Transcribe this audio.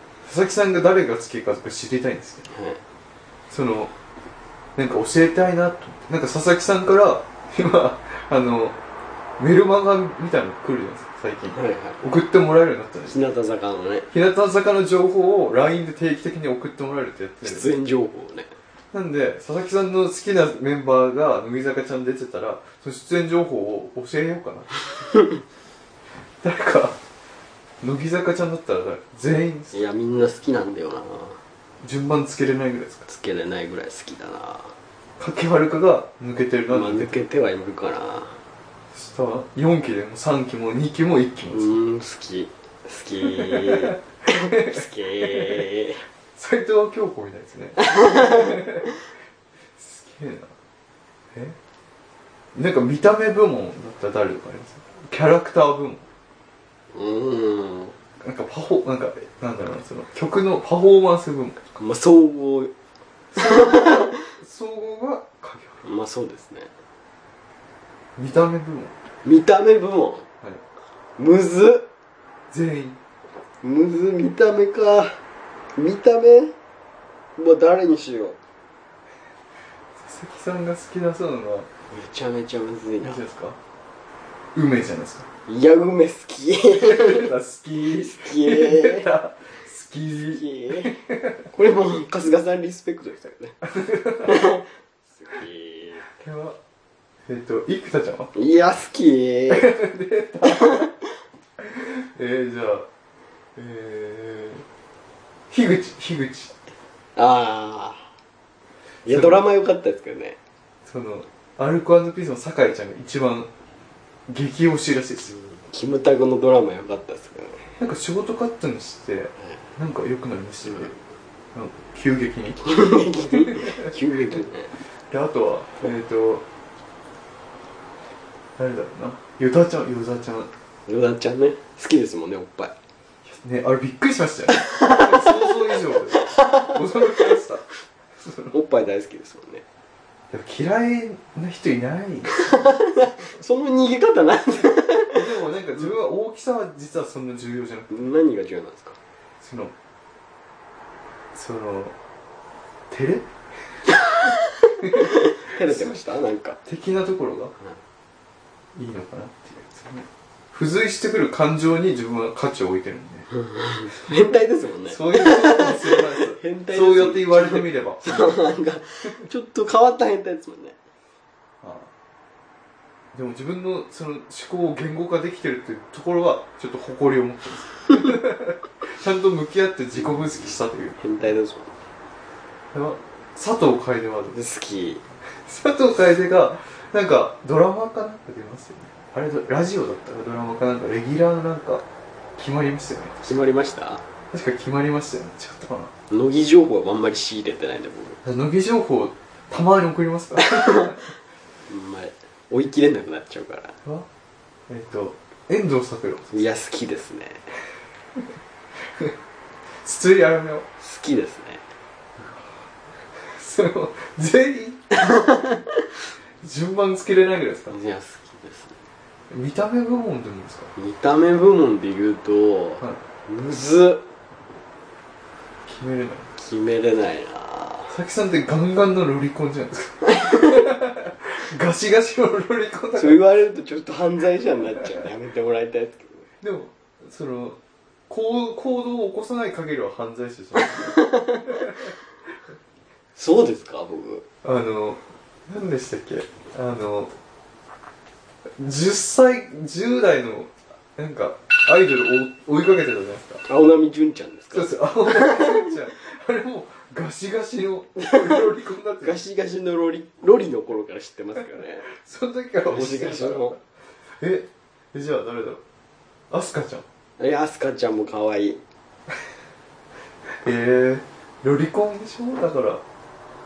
佐々木さんが誰が好きかとか知りたいんですけどはいそのなんか教えたいなと思ってなんか佐々木さんから今あのメルマガみたいなの来るじゃないですか最近はいは送ってもらえるようになったんでいす日向坂のね日向坂の情報を LINE で定期的に送ってもらえるってやってるん出で演情報をねなんで佐々木さんの好きなメンバーが乃木坂ちゃん出てたらその出演情報を教えようかな 誰か乃木坂ちゃんだったら誰全員ですいやみんな好きなんだよな順番つけれないぐらいですかつけれないぐらい好きだな柿原かが抜けてるまなあって抜けてはいるかなそしたら4期でも3期も2期も1期うもですーん好き好 き好き 斎藤京子みたいですね すげえなえなんか見た目部門だったら誰とかありますキャラクター部門うーんなんかパフォーなんかなんだろうなその曲のパフォーマンス部門まあ総合総合が影原まあそうですね見た目部門はい見た目部門むずっ全員むず見た目か見た目まあ誰にしよう佐々木さんが好きなそうなのはめちゃめちゃむずいいいなですか梅じゃないですかいや梅好き好好きき出好た好ききこれもう春日さんリスペクトですよね好これはえっ、と生田ちゃんはきいや好きえー、じゃあえー、樋口樋口ああいやドラマ良かったですけどねそのアルコピースの酒井ちゃんが一番激推しらしいですよキムタクのドラマ良かったですけどねなんかショートカットにしてなんか良くなりましたよねなんか急激に急激にであとはえっ、ー、と誰だろうなヨダちゃんヨダちゃんヨダちゃんね好きですもんねおっぱいねあれびっくりしましたよ想像以上で驚きましたおっぱい大好きですもんねでも嫌いな人いないでその逃げ方なんでもなんか自分は大きさは実はそんな重要じゃなくて何が重要なんですかそのその照れ照れてましたなんか的なところがいいのかなっていうその付随してくる感情に自分は価値を置いてるんで変態ですもんねそういうことも必要なん ですよ変態ですそうやって言われてみればなんかちょっと変わった変態ですもんねああでも自分のその思考を言語化できてるっていうところはちょっと誇りを持ってますちゃんと向き合って自己分析したという変態ですもんねあの佐藤楓はどう好き佐藤楓がなんかドラマかなんか出ますよねあれどラジオだったかドラマかなんかレギュラーなんか決まりましたよね決まりました確か決まりましたよね違ったか乃木情報はあんまり仕入れてないんで僕な乃木情報たまに送りますからあんまり追い切れなくなっちゃうからはえっと遠藤さくらいや好きですね筒井あやめを 好きですねその全員順番つけれないぐらいですかいや好きですね見た目部門でもいいですか見た目部門で言うと、はいむずっ決めれない決めれないな佐々木さんってガンガンのロリコンじゃないですかガシガシのロリコンだかそらう言われるとちょっと犯罪者になっちゃうやめてもらいたいですけどねでもその行行動を起こさない限りは犯罪者じゃないそうですか僕あの何でしたっけあの10歳10代のなんかアイドルを追いかけてたじゃないですか青波純ちゃんですそうかです青森ちゃんあれもうガシガシのロリコンだってガシガシのロリロリの頃から知ってますけどねその時からガシガシのええじゃあ誰だろうアスカちゃんへえアスカちゃんも可愛い えロリコンでしょだから